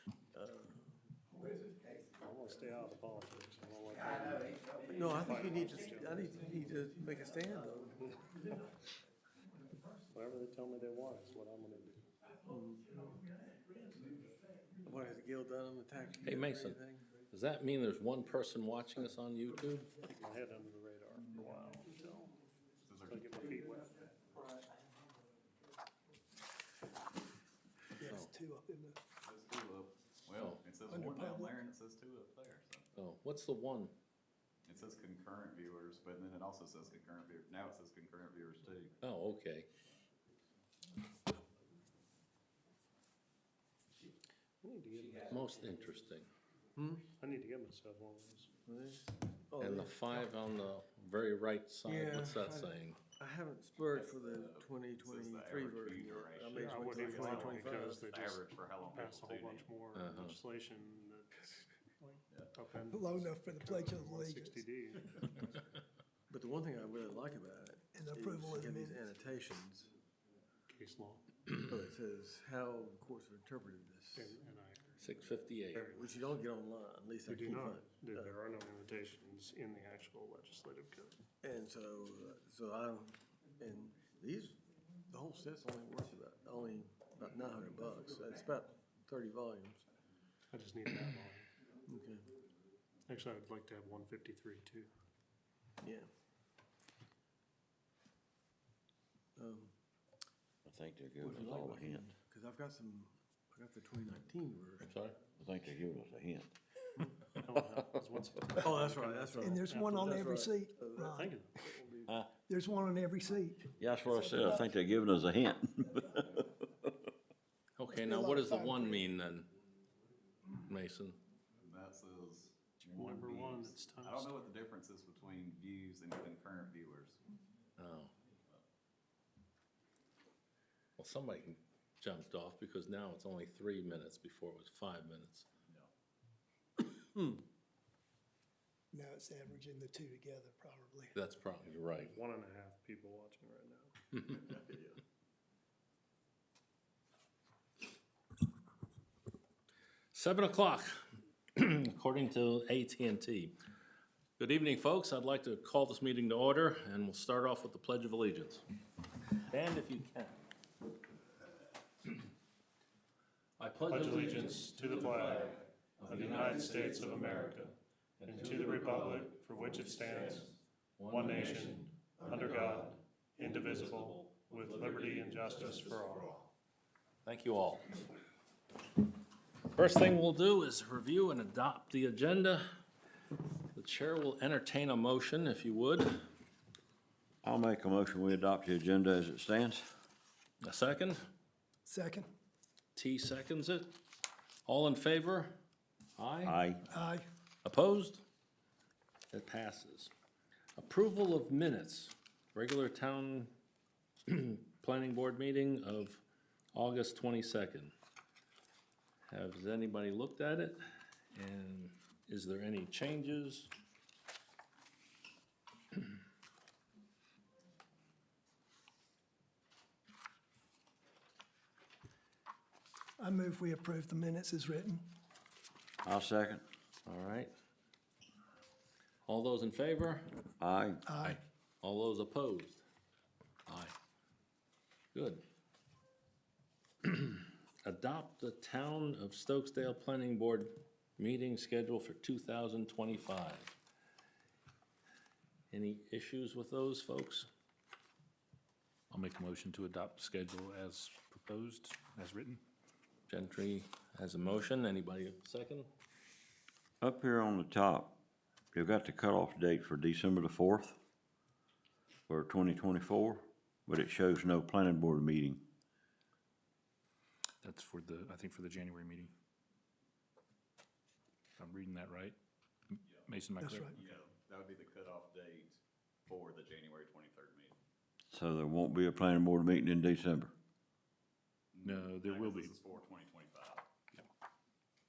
I want to stay out of the politics. I don't like I know, that. he's No, so I think you need to, I need, you need to make a stand though. Whatever they tell me they want is what I'm going to do. What has Gil done on the tax? Hey, Mason. Does that mean there's one person watching us on YouTube? Keep my head under the radar for a while until I get my feet wet. Oh. two up in the, Says two up, well, it says Under one down public. there and it says two up there, so. Oh, what's the one? It says concurrent viewers, but then it also says concurrent view, now it says concurrent viewers too. Oh, okay. I need to get, my- Most interesting. I need to get myself one of those. Oh, And the five on the very right side, Yeah, what's that I- saying? I haven't splurged for the twenty twenty-three average version view yet. I duration. may Yeah, I wait wouldn't till even want 2025. one because they just Average for how long pass a whole people tune in. bunch more Uh-huh. legislation that upends. low enough for the Pledge of Allegiance 160D. But the one thing I really like about it and is approval you of the get these minutes. annotations, Case law, where it says how the courts have interpreted and, this, and I, Six fifty-eight. which you don't get online, at least I we do can't not, find. there there are no limitations in the actual legislative code. And so, uh, so I, and these, the whole set's only worth about, only about nine hundred bucks. It's about thirty volumes. I just need that line. Okay. Actually, I'd like to have one fifty-three too. Yeah. Um, I think they're would giving you us like all my- a hint. cause I've got some, I got the twenty nineteen version. I'm sorry? I think they're giving us a hint. I don't know, 'cause once- Oh, that's right, that's right. And there's one on That's every right. Uh, seat, I'm Ron. thinking, There's one on every seat. Yeah, that's what I said. I think they're giving us a hint. Okay, be now a lot what of does the fun one for you. mean then? Mason? That says. number one, views. it's I don't toast. know what the difference is between views and concurrent viewers. Oh. Well, somebody jumped off because now it's only three minutes before it was five minutes. Now it's averaging the two together probably. That's probably right. one and a half people watching right now. Seven o'clock, according to AT&T. Good evening, folks. I'd like to call this meeting to order, and we'll start off with the Pledge of Allegiance. Stand if you can. I pledge allegiance to the flag of the United States of America and to the republic for which it stands, one nation, under God, indivisible, with liberty and justice for all. Thank you all. First thing we'll do is review and adopt the agenda. The chair will entertain a motion, if you would. I'll make a motion. We adopt the agenda as it stands. A second? Second, T seconds it. All in favor? Aye? Aye. aye. Opposed? It passes. Approval of minutes, regular town planning board meeting of August twenty-second. Has anybody looked at it? And is there any changes? I move we approve the minutes as written. I'll second. All right. All those in favor? Aye. Aye. All those opposed? Aye. Good. Adopt the Town of Stokesdale Planning Board meeting schedule for two thousand twenty-five. Any issues with those, folks? I'll make a motion to adopt the schedule as proposed, as written. Gentry has a motion. Anybody second? Up here on the top, you've got the cutoff date for December the fourth for twenty twenty-four, but it shows no planning board meeting. That's for the, I think for the January meeting. If I'm reading that right. M- Mason, am I That's correct? right. Yeah, that would be the cutoff date for the January twenty-third meeting. So there won't be a planning board meeting in December. No, there No, will 'cause be. This is for twenty twenty-five.